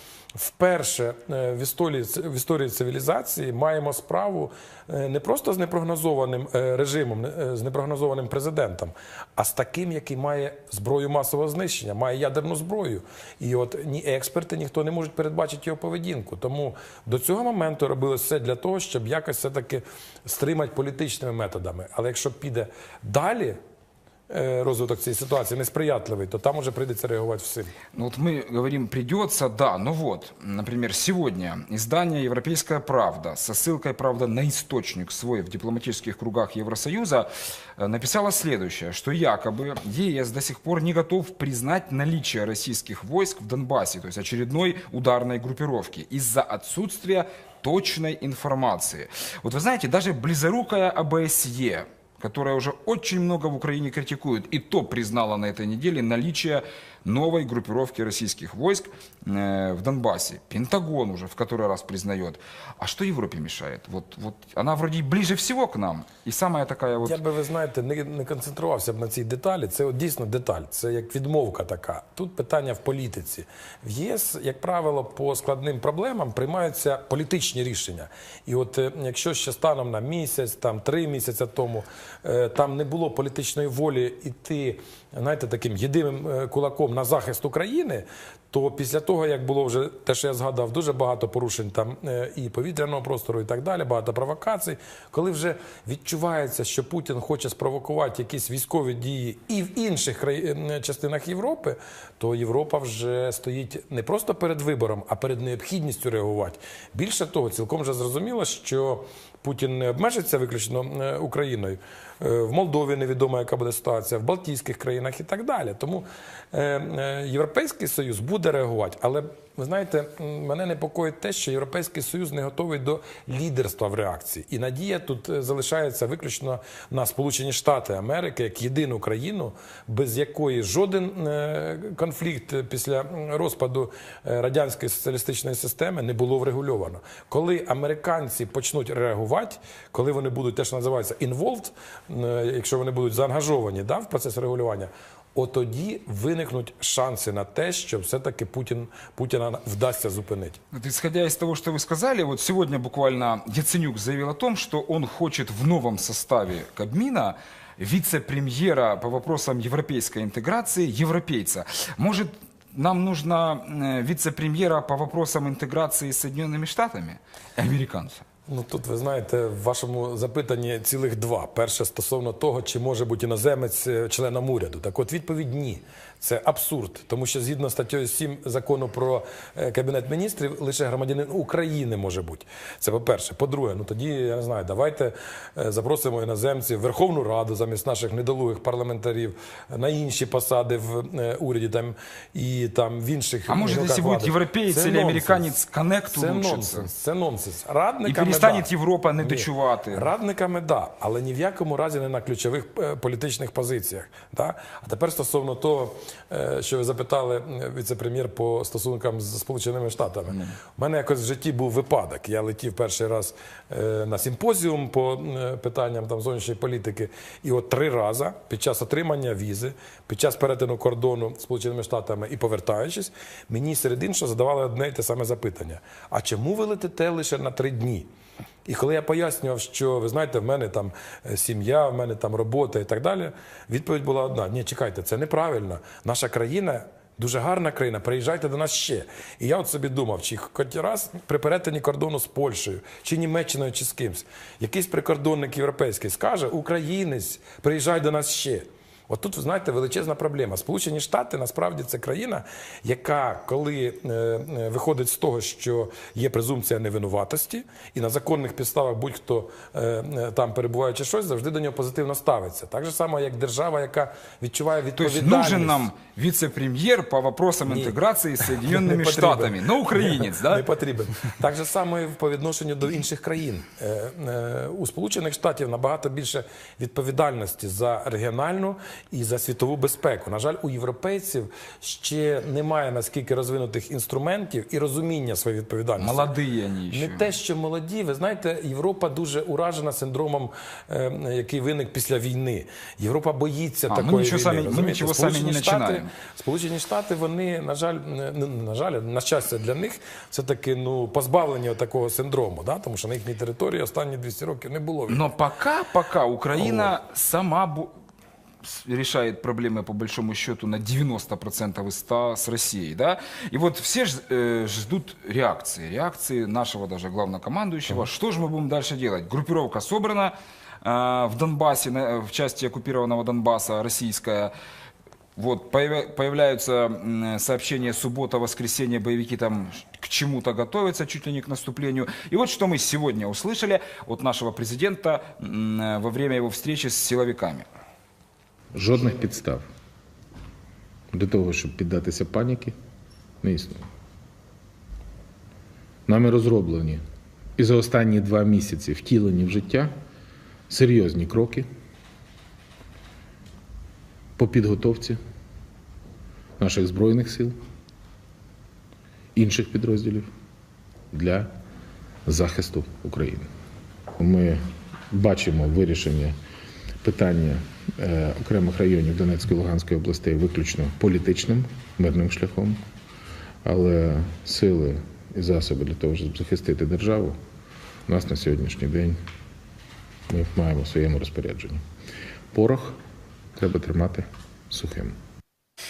Вперше е, в історії, в історії цивілізації маємо справу е, не просто з непрогнозованим е, режимом, з непрогнозованим президентом, а з таким, який має зброю масового знищення, має ядерну зброю. І от ні експерти, ніхто не можуть передбачити його поведінку. Тому до цього моменту робилось все для того, щоб якось все-таки стримати політичними методами. Але якщо піде далі. розвиток цієї ситуації несприятливый, то там уже придется реагировать всем. Ну вот мы говорим придется, да, Ну вот, например, сегодня издание «Европейская правда» со ссылкой, правда, на источник свой в дипломатических кругах Евросоюза э, написала следующее, что якобы ЕС до сих пор не готов признать наличие российских войск в Донбассе, то есть очередной ударной группировки, из-за отсутствия точной информации. Вот вы знаете, даже близорукая ОБСЕ, которая уже очень много в Украине критикует, и то признала на этой неделе наличие новой группировки российских войск э, в Донбассе. Пентагон уже в который раз признает. А что Европе мешает? Вот, вот она вроде ближе всего к нам. И самая такая вот... Я би, ви знаєте, не, не концентрувався б на цій деталі. Це от дійсно деталь, це як відмовка така. Тут питання в політиці. В ЄС, як правило, по складним проблемам приймаються політичні рішення. І от е, якщо ще станом на місяць, там три місяці тому, е, там не було політичної волі іти, знаєте, таким єдиним е, кулаком на захист України, то після того, як було вже те, що я згадав, дуже багато порушень там е, і повітряного простору, і так далі, багато провокацій, коли вже відчувається, що Путін хоче спровокувати якісь військові дії і в інших е, частинах Європи, то Європа вже стоїть не просто перед вибором, а перед необхідністю реагувати. Більше того, цілком вже зрозуміло, що Путін не обмежиться виключно е, Україною. Е, В Молдові невідомо, яка буде ситуація, в Балтійських країнах і так далі. Тому е, е, Європейський Союз буде реагувати, але ви знаєте, мене непокоїть те, що Європейський Союз не готовий до лідерства в реакції. І надія тут залишається виключно на Сполучені Штати Америки як єдину країну, без якої жоден конфлікт після розпаду радянської соціалістичної системи не було врегульовано. Коли американці почнуть реагувати, коли вони будуть те, що називається involved, Е, якщо вони будуть заангажовані да, в процес регулювання, отоді виникнуть шанси на те, що все-таки Путін Путіна вдасться зупинити, Вот, з того, що ви сказали, вот сегодня буквально Яценюк заявил о том, что он хочет в новому составі Кабміна вице-премьера по вопросам європейської інтеграції европейца. може нам нужна е, вице-премьера по вопросам інтеграції с Соединенными Штатами, американца? Ну тут ви знаєте, в вашому запитанні цілих два. Перше стосовно того, чи може бути іноземець е, членом уряду. Так от відповідь ні. Це абсурд, тому що згідно статтею 7 закону про е, кабінет міністрів, лише громадянин України може бути. Це по-перше. По-друге, ну тоді я не знаю, давайте е, запросимо іноземців в Верховну Раду замість наших недолугих парламентарів на інші посади в е, уряді там і там в інших А может, гілках если будет влади. европеец Це нонсенс. американец, коннект Це нонсенс. Це нонсенс. Радниками, перестанет да. Европа не дочувати? Радниками, да, але ні в якому разі не на ключових політичних позиціях. Да? А тепер стосовно того, що ви запитали е, віце-прем'єр по стосункам з Сполученими Штатами. У мене якось в житті був випадок. Я летів перший раз е, на симпозіум по е, питанням там зовнішньої політики, і от три рази під час отримання візи, під час перетину кордону з Сполученими Штатами і повертаючись, мені серед іншого задавали одне й те саме запитання: а чому ви летите лише на три дні? І коли я пояснював, що ви знаєте, в мене там е, сім'я, в мене там робота і так далі, відповідь була одна: ні, чекайте, це неправильно. Наша країна. Дуже гарна країна, приїжджайте до нас ще. І я от собі думав, чи хоч раз при перетині кордону з Польщею, чи Німеччиною, чи з кимсь, якийсь прикордонник європейський скаже, українець, приїжджай до нас ще. От тут, ви знаєте, величезна проблема. Сполучені Штати насправді це країна, яка, коли е, е, виходить з того, що є презумпція невинуватості, і на законних підставах будь-хто е, там перебуваючи щось, завжди до нього позитивно ставиться. Так же само, як держава, яка відчуває То есть відповідальність. нужен нам вице-премьер по вопросам интеграции с Соединенными Штатами. Ну, українець, Не потрібен. Так же само і по відношенню до інших країн. У Сполучених Штатів набагато більше відповідальності за регіональну і за світову безпеку. На жаль, у європейців ще немає наскільки розвинутих інструментів і розуміння своєї відповідальності. Молодые они Не те, що молоді, ви знаєте, Європа дуже уражена синдромом, е, який виник після війни. Європа боїться А, такої нічого війни. самі- ми нічого самі не починаємо. Сполучені Штати, вони, на жаль, не- на жаль, на щастя для них, все таки ну позбавлені такого синдрому, да? тому що на їхній території останні 200 років не було. війни. Но пока, пока Украина сама бу- с- решает проблемы по большому счету на 90% из 100 с Россией, да? И вот все ж, э, ждут реакции, реакции нашего даже главнокомандующего. Что же мы будем дальше делать? Группировка собрана э, в Донбассе, на- в части оккупированного Донбасса, российская. Вот, появляются сообщения суббота, воскресенье, боевики там к чему-то готовятся, чуть ли не к наступлению. И вот что мы сегодня услышали от нашего президента во время его встречи с силовиками. Жодних підстав для того, щоб піддатися паніки, не існує. Нами розроблені і за останні два місяці втілені в життя серйозні кроки по підготовці наших Збройних сил, інших підрозділів для захисту України. Ми бачимо вирішення питання Е, окремих районів Донецької та Луганської областей виключно політичним мирним шляхом, але сили і засоби для того, щоб захистити державу, у нас на сьогоднішній день ми маємо в своєму розпорядженні. Порох треба тримати сухим.